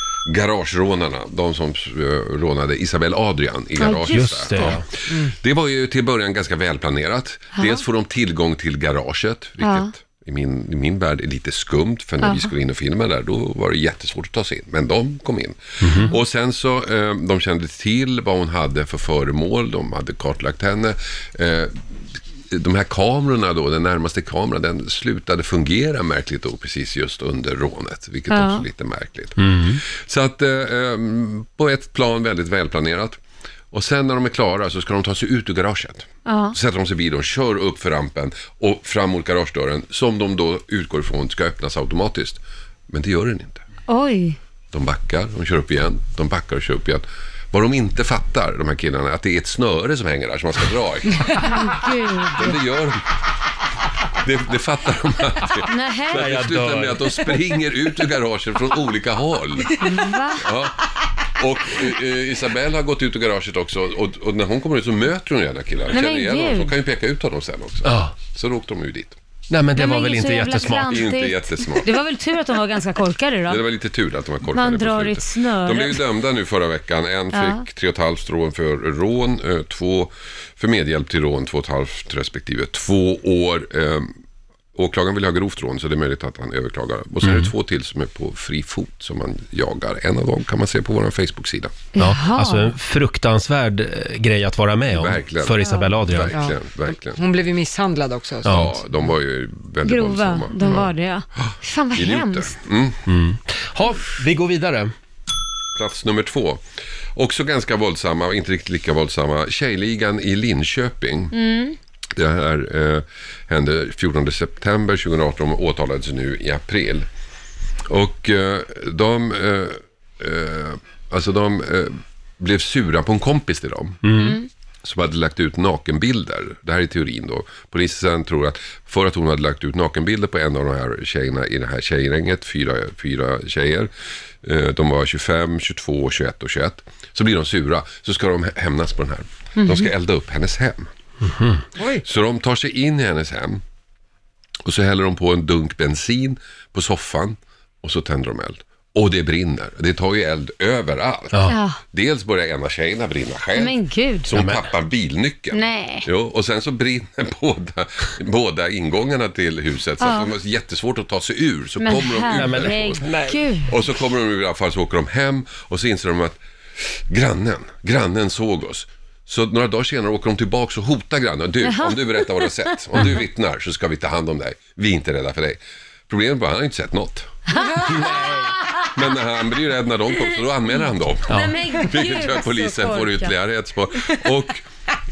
garagerånarna, de som eh, rånade Isabel Adrian i garaget. just där. det, Ja. Det var ju till början ganska välplanerat. Dels får de tillgång till garaget, vilket Ja. i min, i min värld är lite skumt, för när vi skulle in och filma där, då var det jättesvårt att ta sig in. Men de kom in. Och sen så, eh, de kände till vad hon hade för föremål, de hade kartlagt henne. Eh, de här kamerorna då, den närmaste kameran, den slutade fungera märkligt nog precis just under rånet, vilket Ja. också är lite märkligt. Så att eh, eh, på ett plan väldigt välplanerat. Och sen när de är klara så ska de ta sig ut ur garaget. Ja. Så sätter de sig i bilen, kör upp för rampen och fram mot garagedörren som de då utgår ifrån ska öppnas automatiskt. Men det gör den inte. Oj. De backar, de kör upp igen, de backar och kör upp igen. Vad de inte fattar, de här killarna, är att det är ett snöre som hänger där som man ska dra i. Gud. Men det gör de. Det, det fattar de aldrig. Nähä. Nej, Det jag slutar dör. med att de springer ut ur garaget från olika håll. Va? Ja. Och eh, Isabelle har gått ut ur garaget också och, och när hon kommer ut så möter hon jävla killar. men Känner igen honom, gud. så hon kan ju peka ut honom sen också. Ja. Så då åkte de ju dit. Nej, men det Nej, var men väl det är så inte jävla jättesmart. klant. Det är ju inte Antigt. jättesmart. Det var väl tur att de var ganska korkade Det då. var lite tur att de var korkade Man på drar slutet. i ett snöre. De blev ju dömda nu förra veckan. En Ja. fick tre och ett halvt rån för rån, eh, två för medhjälp till rån, två och ett halvt respektive två år. Eh, Åklagaren vill ha grovt rån så det är möjligt att han överklagar. Och sen är det två till som är på fri fot som man jagar. En av dem kan man se på vår Facebook-sida. Ja, Jaha. alltså en fruktansvärd eh, grej att vara med om Verkligen. för Isabella Adrian. Verkligen, verkligen. Hon blev ju misshandlad också. Så. Ja, de var ju väldigt Grova, våldsamma. de var det ja. Fan vad Idioter. hemskt. Mm. Ha, vi går vidare. Plats nummer två. Också ganska våldsamma, inte riktigt lika våldsamma. Tjejligan i Linköping. Det här eh, hände 14 september 2018 och åtalades nu i april. Och eh, de, eh, eh, alltså de eh, blev sura på en kompis till dem. Som hade lagt ut nakenbilder. Det här är teorin då. Polisen tror att för att hon hade lagt ut nakenbilder på en av de här tjejerna i det här tjejgänget, fyra, fyra tjejer. eh, De var 25, 22, 21 och 21. Så blir de sura. Så ska de hä- hämnas på den här. De Mhm. ska elda upp hennes hem. Så de tar sig in i hennes hem och så häller de på en dunk bensin på soffan och så tänder de eld. Och det brinner. Det tar ju eld överallt. Ja. Dels börjar ena tjejerna brinna själv. Men gud. Så hon tappar bilnyckeln. Nej. Jo, och sen så brinner båda, båda ingångarna till huset. Så att de har jättesvårt att ta sig ur. Så Men kommer de ut därifrån. herregud. Och så kommer de ur alla fall så åker de hem och så inser de att grannen, grannen såg oss. Så några dagar senare åker de tillbaka och hotar grannen. Du, om du berättar vad du har sett, om du vittnar så ska vi ta hand om dig. Vi är inte rädda för dig. Problemet var att han har inte sett något. Men när han blir rädd när de kommer så då anmäler han dem. Nej men gud. Vilket gör att polisen så får korkat. ytterligare ett spår. Och